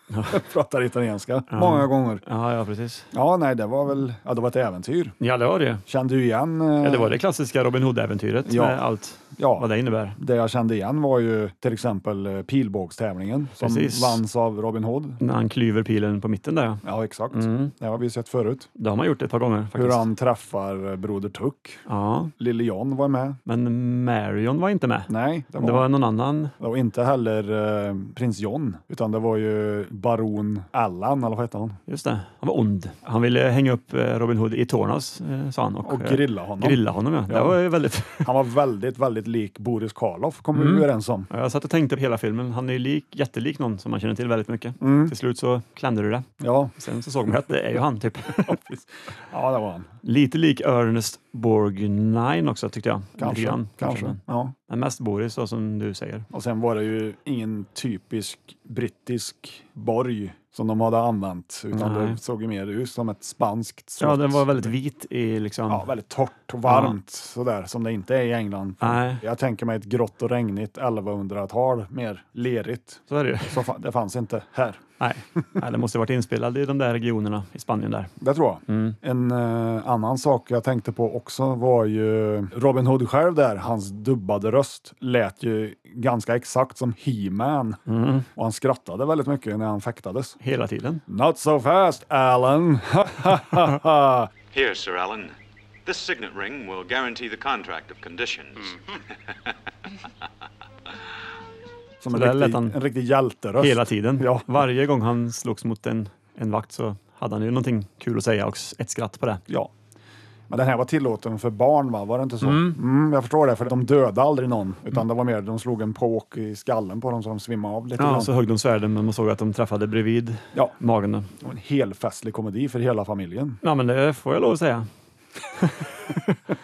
pratar italienska många gånger. ja, ja precis. Ja, nej, det var väl ja, det var ett äventyr. Ja, det var det ju. Kände du igen? eh, Ja, det var det klassiska Robin Hood-äventyret Ja. med allt Ja. vad det innebär. Det jag kände igen var ju till exempel eh, pilbågstävlingen som Precis. vanns av Robin Hood. När han klyver pilen på mitten där. Ja, exakt. Mm. Det har vi sett förut. Det har man gjort ett par gånger faktiskt. Hur han träffar eh, Broder Tuck. Ja, Lille John var med. men Marion var inte med. Nej, det var, Det var någon annan. det var inte heller eh, prins John, utan det var ju baron Allan, eller vad hette han? Just det, han var ond. Han ville hänga upp eh, Robin Hood i Tornas, eh, sa han. Och, Och eh, grilla honom. Grilla honom, ja. Det Ja. var ju väldigt... Han var väldigt, väldigt lik Boris Karloff, kommer Mm. vi överens om. Ja, Jag satt och tänkte på hela filmen. Han är ju lik, jättelik någon som man känner till väldigt mycket. Mm. Till slut så klämde du det. Ja, Sen så såg man att det är ju han, typ. ja det var han. Lite lik Ernest Borgnine också, tyckte jag. Lite Kanske. grann, kanske. men- Ja. Men mest Boris, då, som du säger. Och sen var det ju ingen typisk brittisk borg som de hade använt, utan Nej. det såg ju mer ut som ett spanskt slott. Ja, den var väldigt vit i liksom... Ja, väldigt torrt och varmt sådär som det inte är i England. Nej. Jag tänker mig ett grått och regnigt 1100-tal, mer lerigt. Så är det ju. Så fa- det fanns inte här. Nej. Nej, det måste ha varit inspelad i de där regionerna i Spanien där. Det tror jag. Mm. En eh, annan sak jag tänkte på också var ju Robin Hood själv där, hans dubbade röst lät ju ganska exakt som He-Man. Mm. Och han skrattade väldigt mycket när han fäktades. Hela tiden. Not so fast Alan! Here, Sir Alan. This signet ring will guarantee the contract of conditions. Hmm. Som Så en där riktig, lät han en riktig hjälteröst. Hela tiden. Ja. Varje gång han slogs mot en, en vakt så hade han ju någonting kul att säga och s- ett skratt på det. Ja. Men den här var tillåten för barn, va? var det inte så? Mm. jag förstår det, för de dödade aldrig någon, utan det var mer de slog en påk i skallen på dem så de svimmade av lite Ja, grann. så högg de svärden men man såg att de träffade bredvid Ja. magen. då. Det var En helfestlig komedi för hela familjen. Ja, men det får jag lov att säga.